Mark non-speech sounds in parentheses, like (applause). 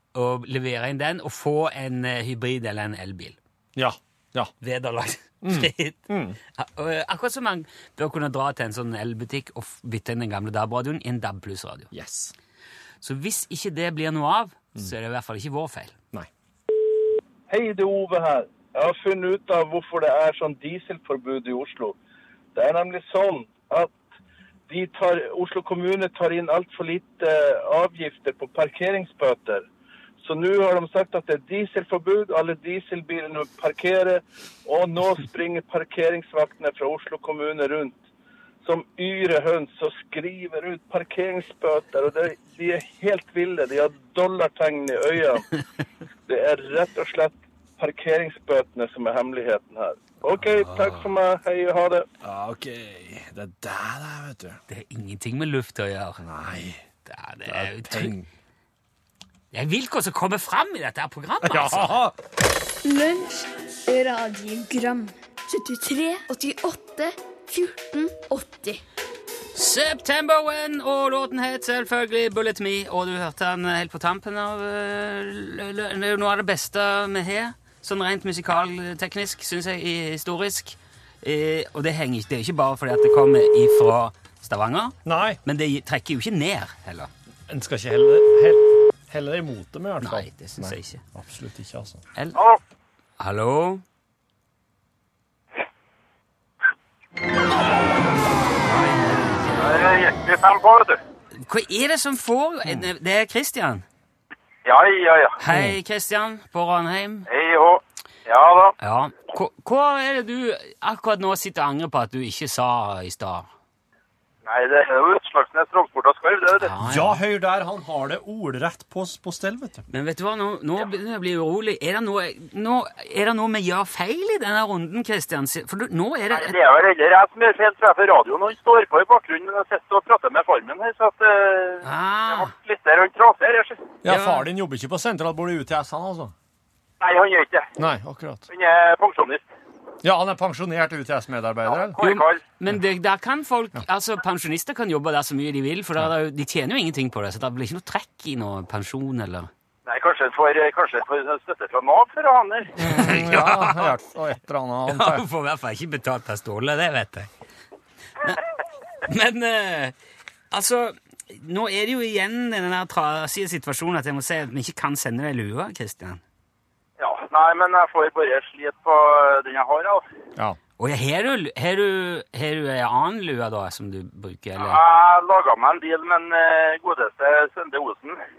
og levere inn den og få en eh, hybrid eller en elbil. Ja. ja. Mm. (laughs) Vederlagsfritt. Ja, og, eh, Akkurat som man bør kunne dra til en sånn elbutikk og f- bytte inn den gamle DAB-radioen i en DAB pluss-radio. Yes. Så hvis ikke det blir noe av, Mm. så er det i hvert fall ikke vår feil. Nei. Hei, det er Ove her. Jeg har funnet ut av hvorfor det er sånn dieselforbud i Oslo. Det er nemlig sånn at de tar, Oslo kommune tar inn altfor lite eh, avgifter på parkeringsbøter. Så nå har de sagt at det er dieselforbud, alle dieselbilene parkerer, og nå springer parkeringsvaktene fra Oslo kommune rundt som yrehøns og skriver ut parkeringsbøter, og det, de er helt ville. De har dollartegn i øynene. Det er rett og slett parkeringsbøtene som er hemmeligheten her. OK, takk for meg. Hei, ha det. Ja, OK. Det er der det er, vet du. Det er ingenting med luft å gjøre. Nei. Det er, det Det er er utro- peng. Det er vilkår som kommer fram i dette her programmet, Ja! altså. Lunsj, radiogram 73, 88, 14, 80 September When, og låten het selvfølgelig Bullet Me, og du hørte den helt på tampen av eh, lø- lø- lø- noe av det beste vi har, sånn rent musikalteknisk, synes jeg, i- historisk. Eh, og det henger ikke, det er ikke bare fordi at det kommer ifra Stavanger, Nei. men det trekker jo ikke ned, heller. En skal ikke helle, helle, helle deg imot dem, i hvert fall. Nei, det synes jeg ikke. Absolutt ikke, altså. Eller? Hallo? Hallo? Det er hjertelig samtale, vet du. Hva er det som får Det er Kristian. Ja, ja, ja. Hei, Kristian på Ranheim. Hei hå. Ja da. Ja. Hva, hva er det du akkurat nå sitter og angrer på at du ikke sa i stad? Nei, det er jo Utslagsnes Rogsport av Skarv, det er det. Ja, hør der, han har det ordrett på, på stell, vet du. Men vet du hva, nå, nå begynner jeg å bli urolig. Er det noe, nå, er det noe vi gjør feil i denne runden, Kristian? For du, nå er det Nei, det er vel heller jeg som gjør feil, for jeg får radioen og han står på i bakgrunnen. men Jeg sitter og prater med farmen her, så at eh, ah, jeg ble litt der han traser. jeg ser. Ja, Ja. far din jobber ikke på sentralbordet UTS, han altså? Nei, han gjør ikke det. Nei, akkurat. Han er pensjonist. Ja, han er pensjonert UTS-medarbeider, eller? Kåre Karl. Men det, der kan folk, altså Pensjonister kan jobbe der så mye de vil, for der, er jo- de tjener jo ingenting på det. Så det blir ikke noe trekk i noe pensjon eller Nei, kanskje han får, kanskje han får støtte fra Nav for å ha han her. Ja, i hvert fall, og et eller annet. antar jeg. får i hvert fall ikke betalt per ståle, det vet jeg. Men, men eh, altså Nå er det jo igjen den der trasige situasjonen at jeg må si at vi ikke kan sende deg lua, Kristian. Ja, nei, men jeg får bare slit på den jeg har, altså. Ja. Og ja, har du, har du, har du ei annen lue da som du bruker, eller? Jeg laget meg en deal med den eh, godeste Sende Osen.